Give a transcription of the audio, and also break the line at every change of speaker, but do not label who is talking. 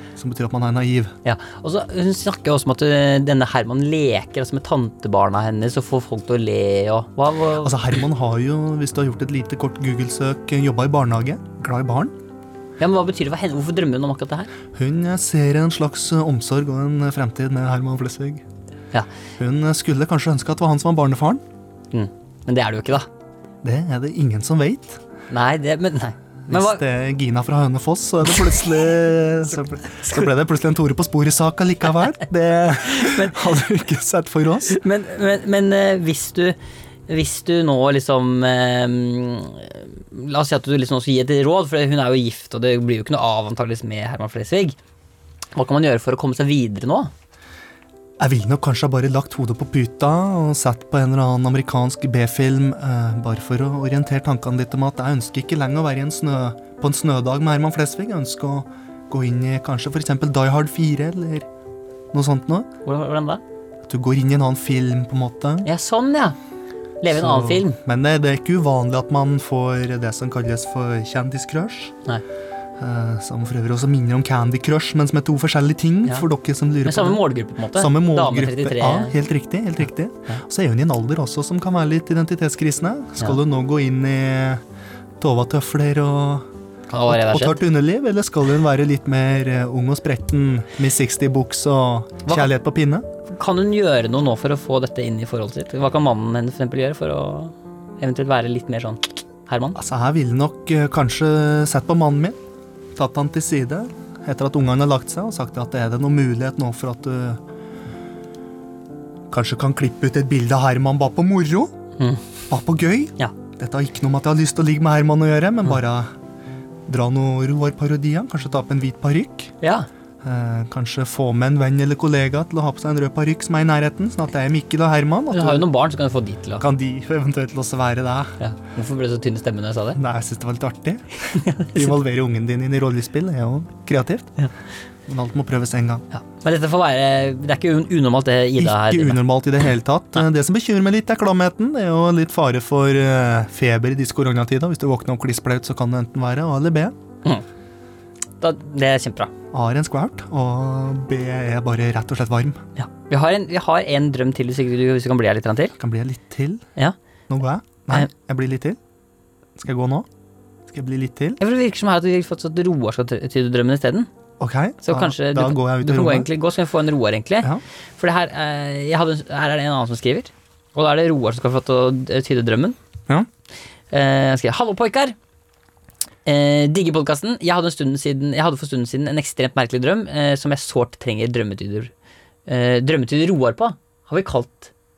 som betyr at man er naiv.
Ja, og så Hun snakker jo også om at øh, denne Herman leker altså med tantebarna hennes og får folk til å le og hva, hva?
Altså Herman har jo, hvis du har gjort et lite kort Google-søk, jobba i barnehage. Glad i barn.
Ja, men hva betyr det for henne? Hvorfor drømmer hun om akkurat det her?
Hun ser en slags eh, omsorg og en eh, fremtid med Herman Flesvig.
Ja,
Hun eh, skulle kanskje ønske at det var han som var barnefaren.
mm. Men det er det jo ikke, da.
Det er det ingen som vet.
Nei, det Men, nei. men
Hvis
hva,
det er Gina fra Hønefoss, så, er det plutselig- så, ble, så ble det plutselig en Tore på sporet-sak allikevel. Det hadde vi ikke sett for oss.
men, men, men øh, hvis du hvis du nå liksom eh, La oss si at du liksom også gir et råd, for hun er jo gift, og det blir jo ikke noe av antageligvis med Herman Flesvig. Hva kan man gjøre for å komme seg videre nå?
Jeg ville nok kanskje ha bare lagt hodet på puta og sett på en eller annen amerikansk B-film, eh, bare for å orientere tankene litt om at jeg ønsker ikke lenger å være i en snø, på en snødag med Herman Flesvig. Jeg ønsker å gå inn i kanskje for eksempel Die Hard 4 eller noe sånt noe.
Hvordan, hvordan da?
At du går inn i en annen film, på en måte.
Ja, sånn, ja. Leve i en
Så-
annen film.
Men det, det er ikke uvanlig at man får det som kalles for kjendiscrush.
Nei.
eh, som for øvrig også minner om Candy Crush, men som er to forskjellige ting.
Ja.
for dere som lurer
Med samme
på det.
målgruppe, på en måte.
Samme
Dame
målgruppe.
33.
Ja, helt riktig. helt riktig. Så er hun i en alder også som kan være litt identitetskrisende. Skal
Ja.
hun nå gå inn i Tova-tøfler og,
Kan det
og,
være
og
reversert?
tørt underliv, eller skal hun være litt mer eh, ung og spretten, Miss 60-buks og
Hva-
kjærlighet på pinne?
Kan hun gjøre noe nå for å få dette inn i forholdet sitt? Hva kan mannen hennes for eksempel gjøre for å eventuelt være litt mer sånn Herman?
Altså, her ville nok eh, kanskje sett på mannen min, tatt han til side etter at ungene har lagt seg, og sagt at er det noen mulighet nå for at du kanskje kan klippe ut et bilde av Herman bare på moro?
Mm.
Bare på gøy?
Ja.
Dette har ikke noe med at jeg har lyst til å ligge med Herman å gjøre, men bare dra noe Roar-parodier, kanskje ta på en hvit parykk.
Ja.
Eh, kanskje få med en venn eller kollega til å ha på seg en rød parykk som er i nærheten, sånn at det er Mikkel og Herman.
Hun har jo
At du,
noen barn, så kan hun få de til å
kan de eventuelt også være deg?
ja. Hvorfor ble det så tynn stemme når jeg sa det?
Nei, jeg syns det var litt artig. Involvere ungen din inn i rollespill er jo kreativt.
Ja.
Men alt må prøves en gang.
Ja. Men dette får være Det er ikke un unormalt, det Ida her
Ikke
driver med.
unormalt i det hele tatt. Det som bekymrer meg litt, er klamheten. Det er jo litt fare for eh, feber i disse koronatider. Hvis du våkner opp klissblaut, så kan det enten være A eller B.
Mm. Da, det er kjempebra.
A er en skvært, og B er bare rett og slett varm.
Ja. Vi, har en, vi har en drøm til, hvis ikke du, hvis du kan bli her litt grann til.
Kan bli litt til.
Ja. Eh.
Nå går jeg. Nei,
Nei.
jeg blir litt til. Skal jeg gå nå? Skal jeg bli litt til?
Jeg tror det virker som her at vi har fått sånn at Roar skal ty- tyde drømmen isteden.
Ok,
Så
da,
kanskje
da
du,
går jeg ut
du kan
av
gå
rommet.
egentlig, gå, så kan vi få en Roar, egentlig.
Ja.
For det her, eh, jeg hadde, en- her er det en annen som skriver. Og da er det Roar som skal få lov til å d- eh, tyde drømmen.
Ja.
Eh, han skriver Hallo, poikar! Eh, digger podkasten. Jeg, hadde en stund siden- jeg hadde for stunden siden en ekstremt merkelig drøm eh, som jeg sårt trenger drømmetyder eh, Drømmetyder Roar på. Har vi kalt